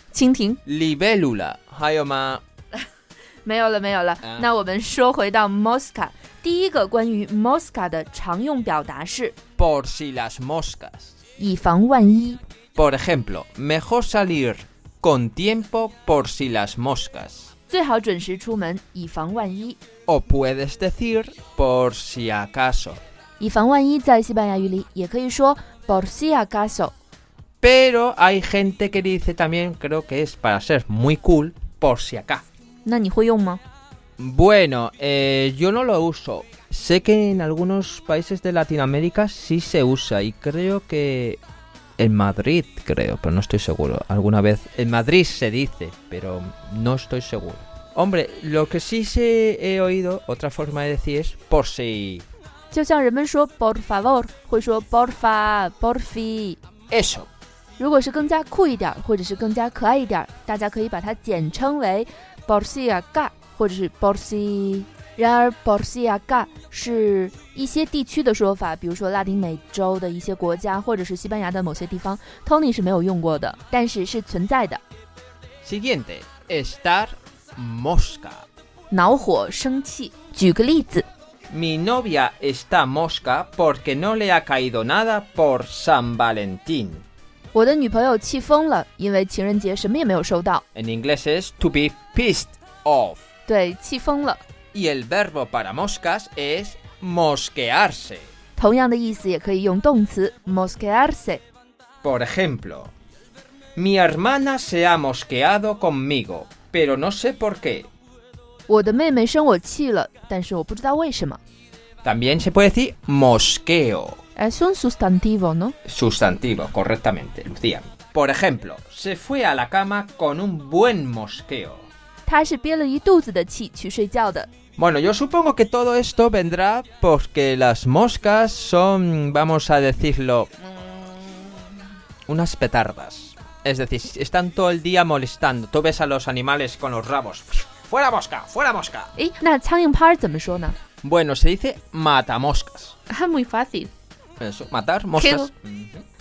蜻蜓， libélula, hayoma. 没有了，没有了。啊那我们说回到 mosca，第一个关于 mosca 的常用表达是 Por si las moscas. 以防万一。 Por ejemplo, mejor salir con tiempo por si las moscas. 最好准时出门，以防万一。 O puedes decir por si acaso. 以防万一，在西班牙语里也可以说 por si acaso。 Pero hay gente que dice también, creo que es para ser muy cool, por si acá. 那你会用吗？ Bueno, eh, yo no lo uso. Sé que en algunos países de Latinoamérica sí se usa y creo que en Madrid, creo, pero no estoy seguro. Alguna vez en Madrid se dice, pero no estoy seguro. Hombre, lo que sí se he oído, otra forma de decir es por si. 就像人们说 por favor，会说 porfa、porfi。 Eso. 如果是更加酷一点儿，或者是更加可爱一点儿，大家可以把它简称为 b o r s i a g a 或者是 b o r s i 然而 b o r s i a g a 是一些地区的说法，比如说拉丁美洲的一些国家，或者是西班牙的某些地方，Tony 是没有用过的，但是是存在的。 Siguiente, estar mosca. 恼火、生气。举个例子， Mi novia está mosca porque no le ha caído nada por San Valentín. 我的女朋友气疯了，因为情人节什么也没有收到， En inglés es to be pissed off. 对，气疯了。 Y el verbo para moscas es mosquearse. 同样的意思也可以用动词 mosquearse。 Por ejemplo, mi hermana se ha mosqueado conmigo, pero no sé por qué. 我的妹妹生我气了，但是我不知道为什么。 También se puede decir mosqueo, Es un sustantivo, ¿no? sustantivo, correctamente, Lucía. Por ejemplo, se fue a la cama con un buen mosqueo. 他是憋了一肚子的气去睡觉的。 Bueno, yo supongo que todo esto vendrá porque las moscas son, vamos a decirlo, unas petardas. Es decir, están todo el día molestando. Tú ves a los animales con los rabos. ¡Fuera mosca! ¡Fuera mosca! 诶，那苍蝇拍儿怎么说呢 Bueno, se dice matamoscas. Ah, muy fácil。 Eso, matar moscas. Mm. Ujú.